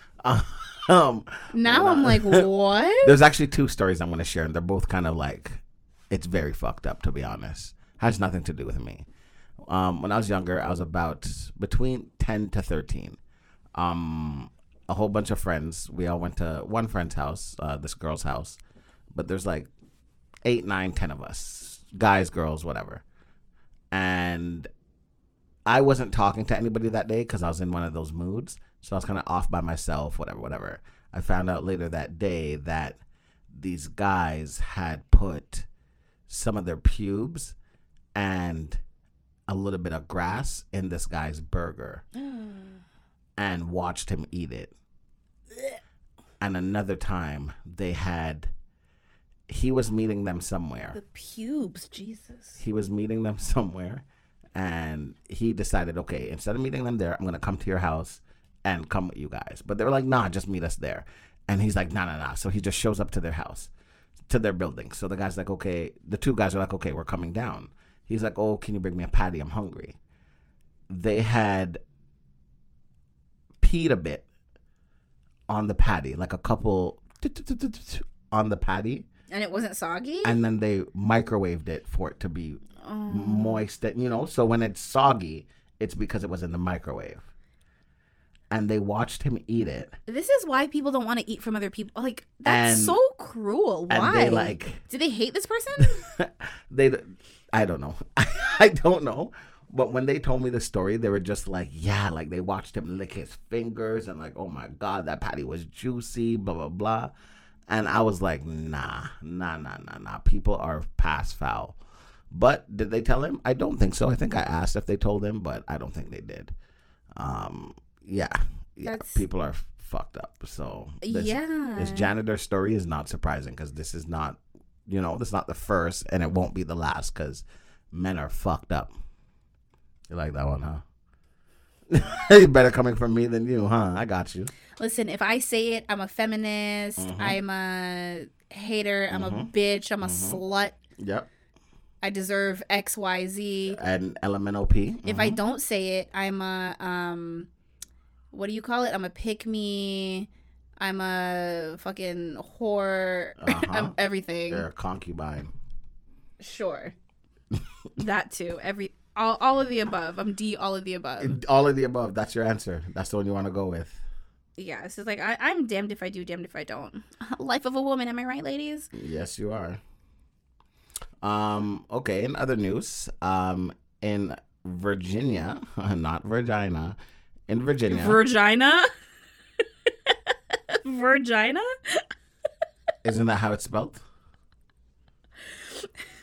um, Now I'm like, what? There's actually two stories I'm going to share, and they're both kind of like, it's very fucked up, to be honest. Has nothing to do with me. Um, when I was younger, I was about between 10 to 13. Um, a whole bunch of friends. We all went to one friend's house, uh, this girl's house, but there's like eight, nine, ten of us, guys, girls, whatever. And I wasn't talking to anybody that day because I was in one of those moods. So I was kind of off by myself, whatever, whatever. I found out later that day that these guys had put some of their pubes and a little bit of grass in this guy's burger. And watched him eat it. And another time they had, he was meeting them somewhere. The pubes, Jesus. he was meeting them somewhere and he decided okay instead of meeting them there i'm gonna come to your house and come with you guys. But they were like nah just meet us there. And he's like nah nah nah. So he just shows up to their house to their building. So the guy's like okay the two guys are like okay we're coming down. He's like oh can you bring me a patty? I'm hungry. They had peed a bit on the patty like a couple on the patty. And it wasn't soggy? and then they microwaved it for it to be oh. moist. And you know so when it's soggy it's because it was in the microwave and they watched him eat it This is why people don't want to eat from other people. Like that's And- so cruel. and Why? they, like- Do they hate this person? they i don't know i don't know but when they told me the story they were just like yeah like they watched him lick his fingers and like oh my god that patty was juicy blah blah blah and i was like nah nah nah nah nah people are past foul but did they tell him i don't think so i think i asked if they told him but i don't think they did um yeah yeah That's- people are fucked up so this, Yeah. this janitor story is not surprising because this is not you know this is not the first and it won't be the last because men are fucked up you like that one huh you better coming from me than you huh i got you Listen, if I say it, I'm a feminist. Mhm. I'm a hater. I'm a Mhm. bitch. I'm a Mhm. slut. yep I deserve X, Y, Z. and lmnop If I don't say it, I'm a um, what do you call it? I'm a pick me. I'm a fucking whore. Uh-huh. I'm everything. you're a concubine Sure. that too. Every all, all of the above. I'm D. All of the above. all of the above that's your answer that's the one you want to go with Yeah. It's just like I, I'm damned if I do, damned if I don't. Life of a woman. Am I right, ladies? Yes, you are. Um, okay, in other news, um, in Virginia, not Virginia, in Virginia, Virginia. Virginia. isn't that how it's spelled?